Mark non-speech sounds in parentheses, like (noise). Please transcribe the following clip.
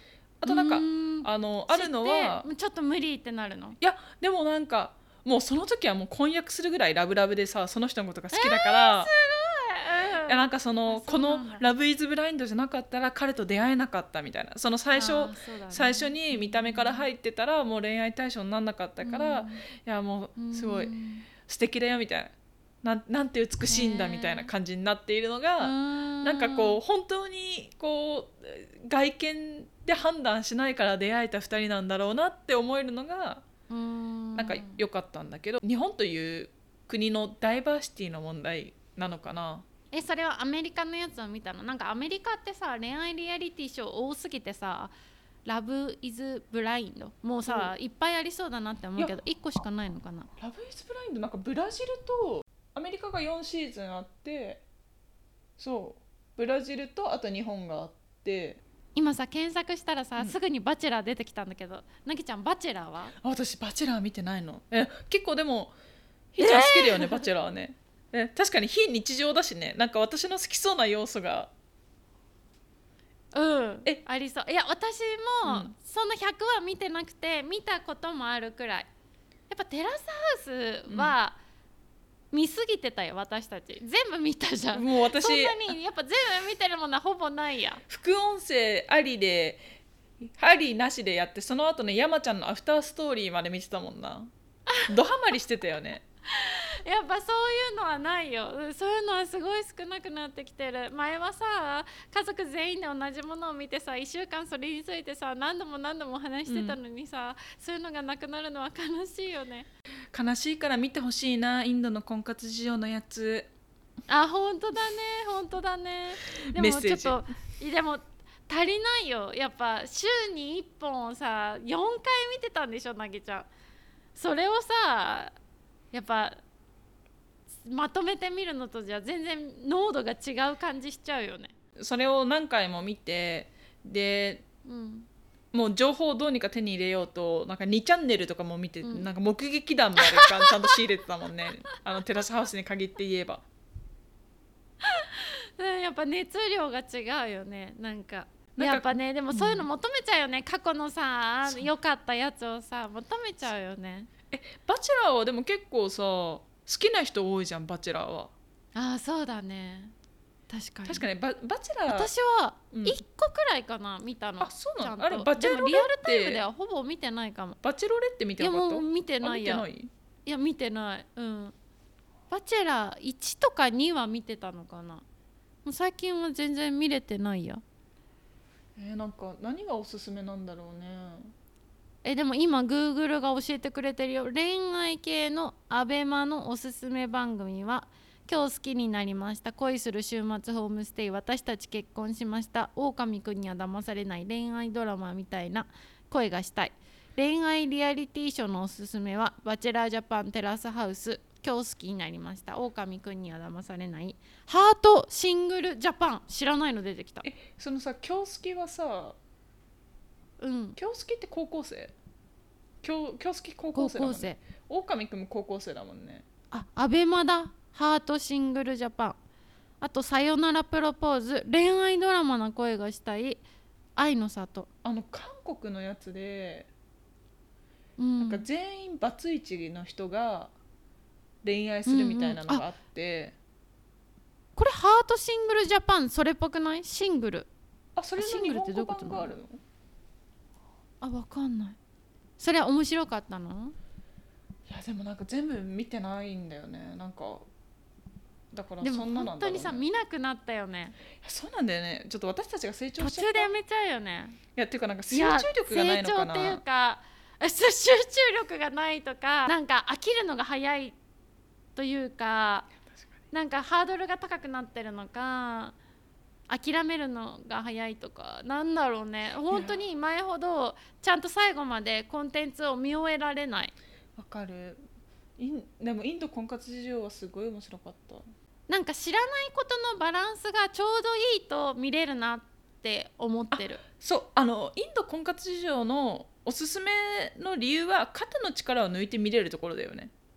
あとなんか、うんあのあるのは知ってちょっと無理ってなるのいやでもなんかもうその時はもう婚約するぐらいラブラブでさその人のことが好きだから、いやなんかそのあこそうなのんだ「ラブ・イズ・ブラインド」じゃなかったら彼と出会えなかったみたいなその最初、あーそうだね最初に見た目から入ってたらもう恋愛対象にならなかったから、うんいやもうすごいうん素敵だよみたいななんなんて美しいんだねえみたいな感じになっているのが、ななんかこう本当にこうえー外見で判断しないから出会えた2人なんだろうなって思えるのがううんなんか良かったんだけど、日本という国のダイバーシティの問題なのかな。えそれはアメリカのやつを見たのなんかアメリカってさ恋愛リアリティショー多すぎてさラブイズブラインドもうさ、いっぱいありそうだなって思うけど一個しかないのかなラブイズブラインドなんかブラジルとアメリカが4シーズンあってそうブラジルとあと日本があって今さ検索したらさ、うんすぐにバチェラー出てきたんだけどなぎちゃんバチェラーはあ私バチェラー見てないのえ結構でもひーちゃん好きだよね、バチェラーはねえ確かに非日常だしねなんか私の好きそうな要素がうんえありそういや私うもんその100は見てなくて見たこともあるくらいやっぱテラスハウスは見すぎてたよ私たち全部見たじゃんもうそん私なにやっぱ全部見てるものはほぼないや副音声ありでありなしでやってその後ね山ちゃんのアフターストーリーまで見てたもんなドハマりしてたよねやっぱそういうのはないようんそういうのはすごい少なくなってきてる前はさ家族全員で同じものを見てさ1週間それについてさ何度も何度も話してたのにさ、そういうのがなくなるのは悲しいよね悲しいから見てほしいなインドの婚活事情のやつあ本当だね本当だねでもメッセちーょジっとでも足りないよやっぱ週に1本をさ4回見てたんでしょなぎちゃんそれをさやっぱまとめて見るのとじゃ全然濃度が違う感じしちゃうよねそれを何回も見てでうんもう情報をどうにか手に入れようとなんか2チャンネルとかも見て、うんなんか目撃談までちゃんちゃんと仕入れてたもんね (laughs) あのテラスハウスに限って言えばうんやっぱ熱量が違うよねなんかなんかやっぱねでもそういうの求めちゃうよね、過去のさ良かったやつをさ求めちゃうよねバチェラーはでも結構さ好きな人多いじゃんバチェラーはああそうだね確かに確かにババチェラー私はうん1個くらいかな、見たのあそうなのちゃあんとれバチェでロもレリアルタイムっでてはほぼ見てないかもバチェロレって見いてやなかったもう見てあな見いてやないいや見てないうんバチェラー1とか2は見てたのかなもう最近は全然見れてないやえー、なんか何がおすすめなんだろうねえでも今 Google が教えてくれてるよ恋愛系のアベマのおすすめ番組は「今日好きになりました恋する週末ホームステイ私たち結婚しました狼くんには騙されない恋愛ドラマみたいな恋がしたい」恋愛リアリティショーのおすすめは「バチェラージャパンテラスハウス今日好きになりました狼くんには騙されないハートシングルジャパン知らないの出てきたえそのさ京介はさうん京介って高校生京京介高校高生だも校んね生狼くんも高校生だもんねあ、アベマだ。ハートシングルジャパン。あと、さよならプロポーズ。恋愛ドラマな声がしたい。愛の里。あの韓国のやつでうん。なんか全員バツイチの人が恋愛するみたいなのがあって、これ、ハートシングルジャパン、それっぽくないシングル。あそれのシング日ルって本どう語いうこと版があるのあ、わかんない。それは面白かったのいやでもなんか全部見てないんだよねなんかだからでそもんなな本んだ当ろう、ね、にさ、見なくなったよねいやそうなんだよねちょっと私たちが成長途しちゃった中でいやめちゃうよねやっていうかなんかい集や中力がないのか成長っていなうか (laughs) あそう集中力がないとかなんか飽きるのが早いというか確かなんかハードルが高くなってるのか諦めるのが早いとかなんだろうね本当に前ほどちゃんと最後までコンテンツを見終えられないにわかるインでもインド婚活事情はすごい面白かったなんか知らないことのバランスがちょうどいいと見れるなって思ってるそうあのインド婚活事情のおすすめの理由は肩の力を抜いて見れるところだよね